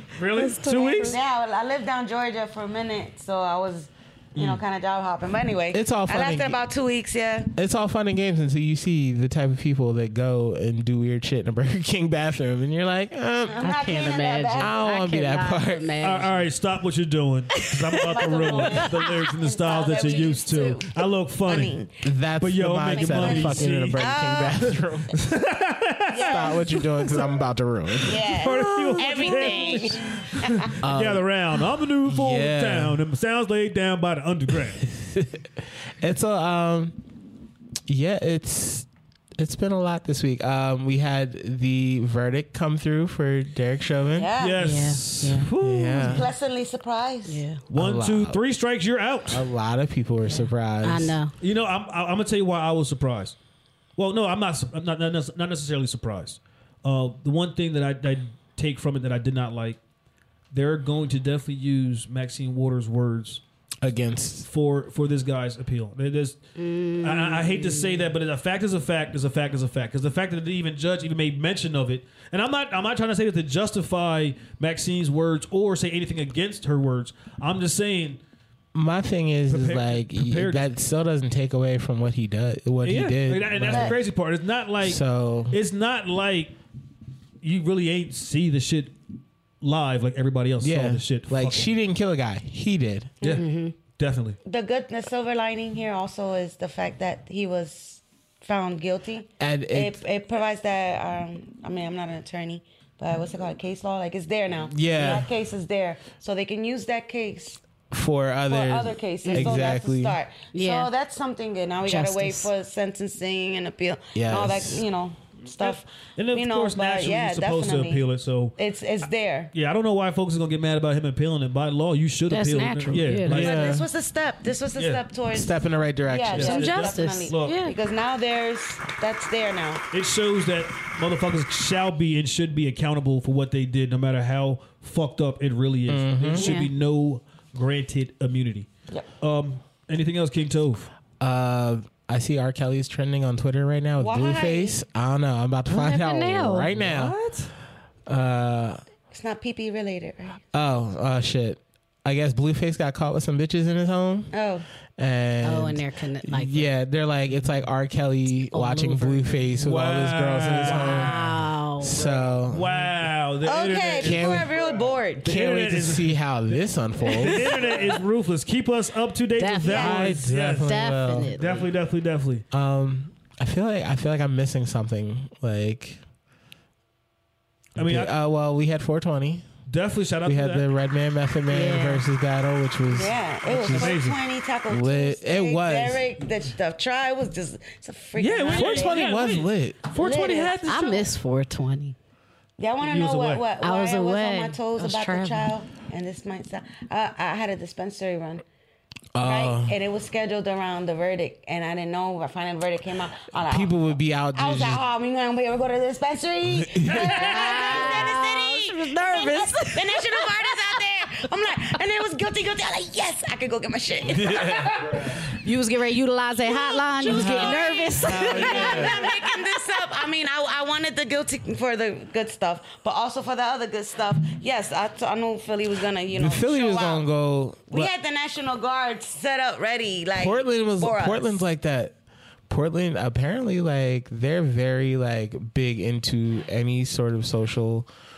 Really? Two weeks? Yeah, I lived down Georgia for a minute, so I was, you know, kind of job hopping. But anyway, Mm. It's all I fun lasted and- about two weeks. Yeah, It's all fun and games until you see the type of people that go and do weird shit in a Burger King bathroom, and you're like, um, I'm not can't cleaning that imagine. bathroom. I don't want to be that Uh-huh. cannot part. All imagine. right, all right, stop what you're doing. 'cause I'm about to ruin the lyrics and the styles that that you're we used to. used I look funny. Funny. That's But yo, the I'm making mindset money, of fucking in a see? Burger Oh. King bathroom. Stop what you're doing because I'm about to ruin. Yeah, Everything. Gather round. I'm the new fool yeah. in town, and my sounds laid down by the underground. It's a um, yeah, it's it's been a lot this week. Um, we had the verdict come through for Derek Chauvin. yeah. yes. yeah. Whew. Yeah. Pleasantly surprised. Yeah. One, two, three strikes, you're out. A lot of people were surprised. I know. You know, I'm, I'm gonna tell you why I was surprised. Well, no, I'm not. I'm not, not nec- not necessarily surprised. Uh, the one thing that I, that I take from it that I did not like, they're going to definitely use Maxine Waters' words Against for for this guy's appeal. They- There's, I, I- I hate to say that, but a fact is a fact is a fact is a fact. Because the fact that the even judge even made mention of it, and I'm not I'm not trying to say that to justify Maxine's words or say anything against her words. I'm just saying my thing is is Prepare- like y- prepared. that still doesn't take away from what he does what yeah, he did. and, that- and that's the but- crazy part. It's not like so it's not like you really ain't see the shit live like everybody else saw yeah, the shit. like fucking- she didn't kill a guy, he did. yeah, Mm-hmm. definitely. The good, the silver lining here also is the fact that he was found guilty. And It, it, it provides that. Um, I mean, I'm not an attorney, but what's it called? Case law? Like it's there now. Yeah. that case is there, so they can use that case for for other other cases. So that's exactly. a start. Yeah. So that's something good. Now we got to wait for Justice. sentencing and appeal and all that, Yes. you know, stuff. And of you know, course, but naturally, yeah, you're supposed definitely. to appeal it. So It's it's there. yeah, I don't know why folks are gonna get mad about him appealing it. By law, you should That's appeal. natural. It. Yeah, like- that's- This was a step. This was a Yeah. step towards Step in the right direction. yeah, Some yeah, justice. definitely. yeah. Because now there's that's there now. it shows that motherfuckers shall be and should be accountable for what they did, no matter how fucked up it really is. There should be Yeah. no granted immunity. Yep. Um, anything else, King Tove? Uh, I see R. Kelly is trending on Twitter right now with Why? Blueface. I don't know. I'm about to find out happened now? right now. What? Uh It's not PP related, right? oh, oh shit. I guess Blueface got caught with some bitches in his home, Oh, and Oh, and they're connected. Like, yeah, they're like it's like R. Kelly watching over. Blueface with all these girls in his home. wow. So Wow. The okay. internet- People we- are real bored. can't wait internet to is- see how this unfolds. the internet is ruthless. Keep us up to date with Definitely. that. I one. Yes. definitely will. Definitely. Definitely, definitely, definitely. Um, I feel like I feel like I'm missing something. Like, I mean, I uh, well, we had 420. definitely shout out We to had that. the Red Man Method Man Yeah. versus battle, which was Yeah, it was is amazing. 420 Taco Lit. Tuesday. It was. Derek, the, the try was just it's a freaking. Yeah, it was holiday. 420 Yeah, was wait. lit. 420 Lit. had the I show. miss 420. Yeah, I want to You was know what, away. what I why was I was away. on my toes I was about traveling. the child, and this might sound. I, I had a dispensary run, Uh, right? And it was scheduled around the verdict, and I didn't know. I finally the verdict came out. I'm like, People would be out I there. was like, just- oh, we gonna we ever go to the dispensary? She was nervous. The National Guard is out there. I'm like, and it was guilty, guilty. I'm like, yes, I could go get my shit. You was getting ready to utilize that hotline. You was getting nervous. oh, I'm not making this up. I mean, I, I wanted the guilty for the good stuff, but also for the other good stuff. Yes, I, t- I knew Philly was gonna, you know, the Philly show was out. gonna go. We but had the National Guard set up ready. Like Portland was for us. Portland's like that. Portland apparently like they're very like big into any sort of social